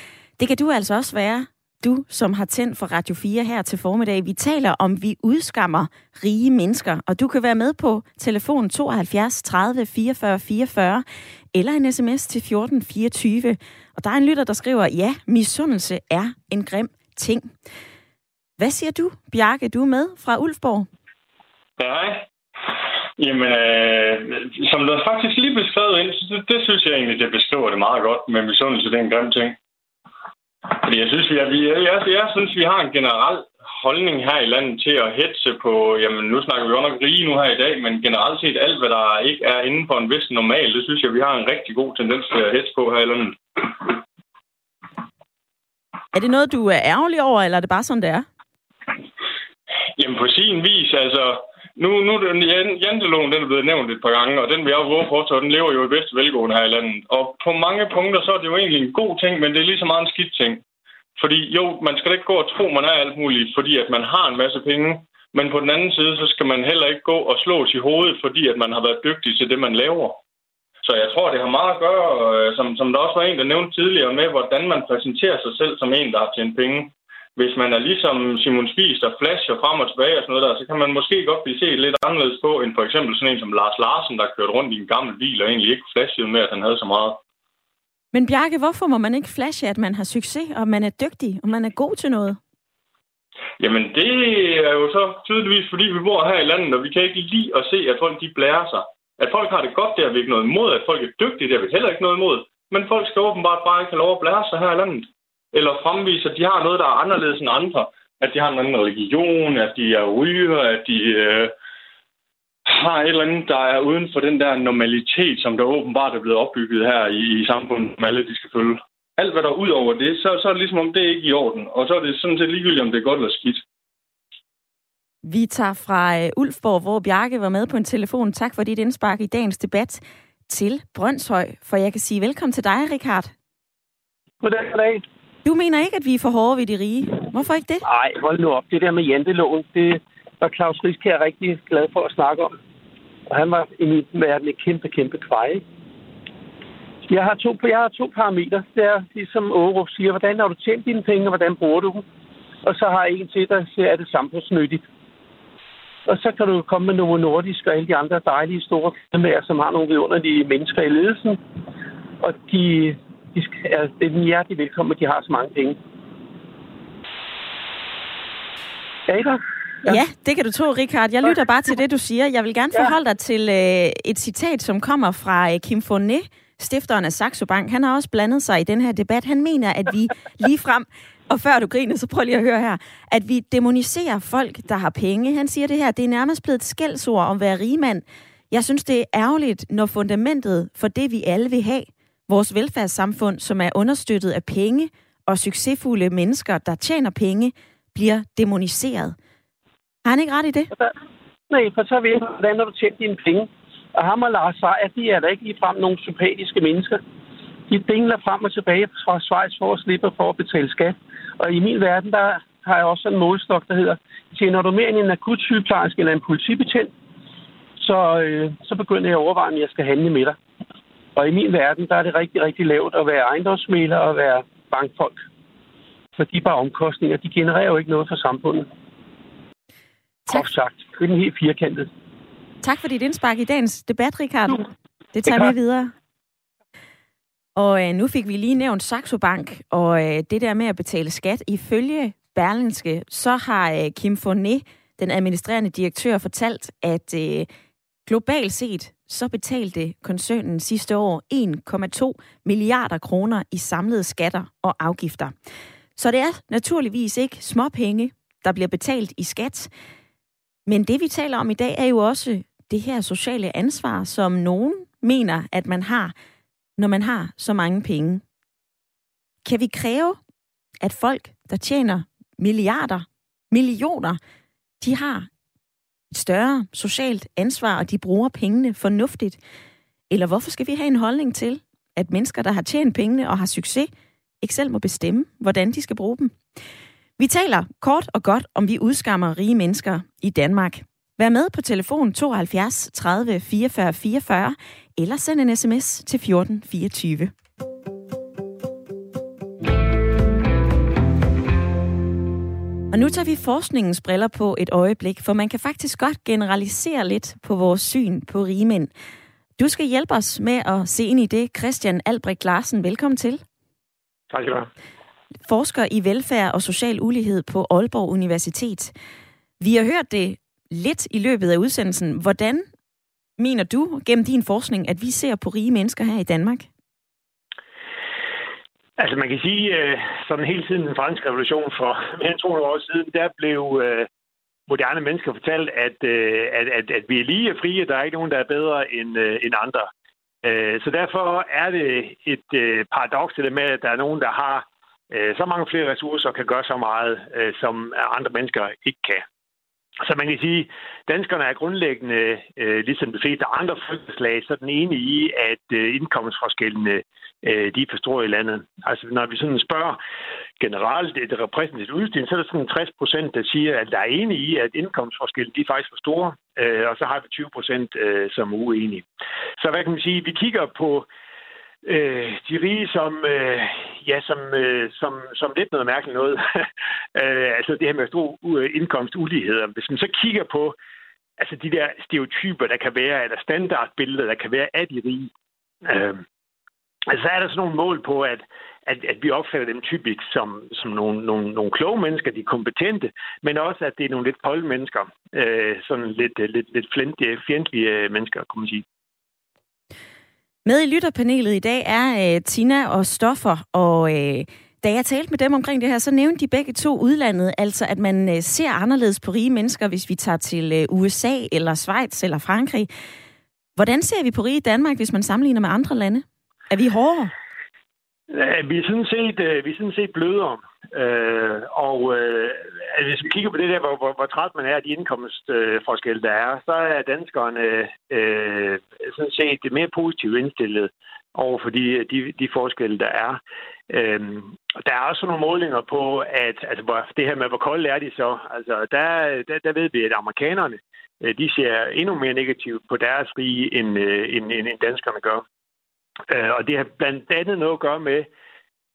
Det kan du altså også være, du som har tændt for Radio 4 her til formiddag. Vi taler om, vi udskammer rige mennesker, og du kan være med på telefon 72 30 44 44 eller en sms til 14 24. Og der er en lytter, der skriver, ja, misundelse er en grim ting. Hvad siger du, Bjarke? Du er med fra Ulfborg. Ja, hej. Jamen, øh, som der faktisk lige beskrevet ind, det, det synes jeg egentlig, det beskriver det meget godt med misundelse, det er en grim ting. Fordi jeg synes, vi, er, vi, jeg, jeg synes, vi har en generel holdning her i landet til at hetse på, jamen nu snakker vi jo nok rige nu her i dag, men generelt set alt, hvad der ikke er inden for en vis normal, det synes jeg, vi har en rigtig god tendens til at hetse på her i landet. Er det noget, du er ærgerlig over, eller er det bare sådan, det er? Jamen på sin vis, altså nu, nu den janteloven, den er blevet nævnt et par gange, og den vil jeg jo våge på, den lever jo i bedste velgående her i landet. Og på mange punkter, så er det jo egentlig en god ting, men det er lige så meget en skidt ting. Fordi jo, man skal ikke gå og tro, man er alt muligt, fordi at man har en masse penge. Men på den anden side, så skal man heller ikke gå og slås i hovedet, fordi at man har været dygtig til det, man laver. Så jeg tror, det har meget at gøre, øh, som, som der også var en, der nævnte tidligere, med hvordan man præsenterer sig selv som en, der har tjent penge hvis man er ligesom Simon Spies, der flasher frem og tilbage og sådan noget der, så kan man måske godt blive set lidt anderledes på, end for eksempel sådan en som Lars Larsen, der kørte rundt i en gammel bil og egentlig ikke flashede med, at han havde så meget. Men Bjarke, hvorfor må man ikke flashe, at man har succes, og man er dygtig, og man er god til noget? Jamen, det er jo så tydeligvis, fordi vi bor her i landet, og vi kan ikke lide at se, at folk de blærer sig. At folk har det godt, det har vi ikke noget imod. At folk er dygtige, det har vi heller ikke noget imod. Men folk skal åbenbart bare ikke have lov at blære sig her i landet eller fremviser, at de har noget, der er anderledes end andre. At de har en anden religion, at de er ryger, at de øh, har et eller andet, der er uden for den der normalitet, som der åbenbart er blevet opbygget her i, i samfundet, som alle de skal følge. Alt, hvad der er ud over det, så, så er det ligesom om, det er ikke i orden. Og så er det sådan set ligegyldigt, om det er godt eller skidt. Vi tager fra uh, Ulfborg, hvor Bjarke var med på en telefon. Tak for dit indspark i dagens debat til Brøndshøj. For jeg kan sige velkommen til dig, Richard. Goddag, goddag. Du mener ikke, at vi er for hårde ved de rige. Hvorfor ikke det? Nej, hold nu op. Det der med janteloven, det var Claus Riskær rigtig glad for at snakke om. Og han var i min verden et kæmpe, kæmpe kvej. Jeg har to, jeg har to parametre. Det er, ligesom Aarup siger, hvordan har du tjent dine penge, og hvordan bruger du dem? Og så har jeg en til, der siger, er det samfundsnyttigt. Og så kan du komme med Novo Nordisk og alle de andre dejlige store firmaer, som har nogle vidunderlige mennesker i ledelsen. Og de skal, altså, det er hjertelig velkommen, at de har så mange penge. Ja, Ja. ja, det kan du tro, Richard. Jeg lytter bare til det, du siger. Jeg vil gerne forholde dig til øh, et citat, som kommer fra øh, Kim Fournet, stifteren af Saxo Bank. Han har også blandet sig i den her debat. Han mener, at vi lige frem, og før du griner, så prøv lige at høre her, at vi demoniserer folk, der har penge. Han siger det her, det er nærmest blevet et skældsord om at være rigmand. Jeg synes, det er ærgerligt, når fundamentet for det, vi alle vil have, Vores velfærdssamfund, som er understøttet af penge og succesfulde mennesker, der tjener penge, bliver demoniseret. Har han ikke ret i det? Nej, for så ved hvordan har du tjener dine penge. Og ham og Lars Seier, de er da ikke ligefrem nogle sympatiske mennesker. De dingler frem og tilbage fra Schweiz for at slippe for at betale skat. Og i min verden, der har jeg også en målstok, der hedder, tjener du mere end en akut sygeplejerske eller en politibetjent, så, øh, så begynder jeg at overveje, om jeg skal handle med dig. Og i min verden, der er det rigtig, rigtig lavt at være ejendomsmæler og være bankfolk. For de bare omkostninger, de genererer jo ikke noget for samfundet. Tak. sagt. Det er den helt firkantet. Tak for dit indspark i dagens debat, Richard. Det tager vi videre. Og øh, nu fik vi lige nævnt Saxo Bank, og øh, det der med at betale skat. Ifølge Berlinske, så har øh, Kim Fournet, den administrerende direktør, fortalt, at øh, globalt set, så betalte koncernen sidste år 1,2 milliarder kroner i samlede skatter og afgifter. Så det er naturligvis ikke småpenge, der bliver betalt i skat. Men det vi taler om i dag er jo også det her sociale ansvar, som nogen mener, at man har, når man har så mange penge. Kan vi kræve, at folk, der tjener milliarder, millioner, de har et større socialt ansvar, og de bruger pengene fornuftigt? Eller hvorfor skal vi have en holdning til, at mennesker, der har tjent pengene og har succes, ikke selv må bestemme, hvordan de skal bruge dem? Vi taler kort og godt, om vi udskammer rige mennesker i Danmark. Vær med på telefon 72 30 44 44, eller send en sms til 14 24. Og nu tager vi forskningens briller på et øjeblik, for man kan faktisk godt generalisere lidt på vores syn på rige mænd. Du skal hjælpe os med at se ind i det. Christian Albrecht Larsen, velkommen til. Tak skal du have. Forsker i velfærd og social ulighed på Aalborg Universitet. Vi har hørt det lidt i løbet af udsendelsen. Hvordan mener du gennem din forskning, at vi ser på rige mennesker her i Danmark? Altså man kan sige, øh, sådan hele tiden den franske revolution for mere end 200 år siden, der blev øh, moderne mennesker fortalt, at, øh, at, at, at vi er lige frie, der er ikke nogen, der er bedre end, end andre. Så derfor er det et paradoks det med, at der er nogen, der har så mange flere ressourcer og kan gøre så meget, som andre mennesker ikke kan. Så man kan sige, at danskerne er grundlæggende, øh, ligesom de fleste andre folkeslag, så den ene i, at øh, indkomstforskellene øh, de er for store i landet. Altså når vi sådan spørger generelt et repræsentativt udstilling, så er der sådan 60 procent, der siger, at der er enige i, at indkomstforskellen de er faktisk for store, øh, og så har vi 20 procent, øh, som er uenige. Så hvad kan man sige, vi kigger på øh, de rige som, øh, ja, som, øh, som, som lidt noget mærkeligt noget. øh, altså det her med stor øh, indkomstuligheder. Hvis man så kigger på altså de der stereotyper, der kan være, eller standardbilleder, der kan være af de rige, øh, altså så er der sådan nogle mål på, at, at, at vi opfatter dem typisk som, som nogle, nogle, nogle kloge mennesker, de er kompetente, men også, at det er nogle lidt polde mennesker, øh, sådan lidt, lidt, lidt fjendtlige mennesker, kunne man sige. Med i lytterpanelet i dag er øh, Tina og Stoffer, og øh, da jeg talte med dem omkring det her, så nævnte de begge to udlandet, altså at man øh, ser anderledes på rige mennesker, hvis vi tager til øh, USA eller Schweiz eller Frankrig. Hvordan ser vi på rige Danmark, hvis man sammenligner med andre lande? Er vi hårdere? Vi er sådan set, øh, vi er sådan set blødere. Øh, og øh, altså, hvis vi kigger på det der, hvor, hvor, hvor træt man er af de indkomstforskelle, der er, så er danskerne øh, sådan set mere positivt indstillet over for de, de, de forskelle, der er. Øhm, der er også nogle målinger på, at altså, hvor, det her med, hvor kolde er de så. Altså, der, der, der ved vi, at amerikanerne øh, de ser endnu mere negativt på deres rige, end, øh, end, end, end danskerne gør. Øh, og det har blandt andet noget at gøre med,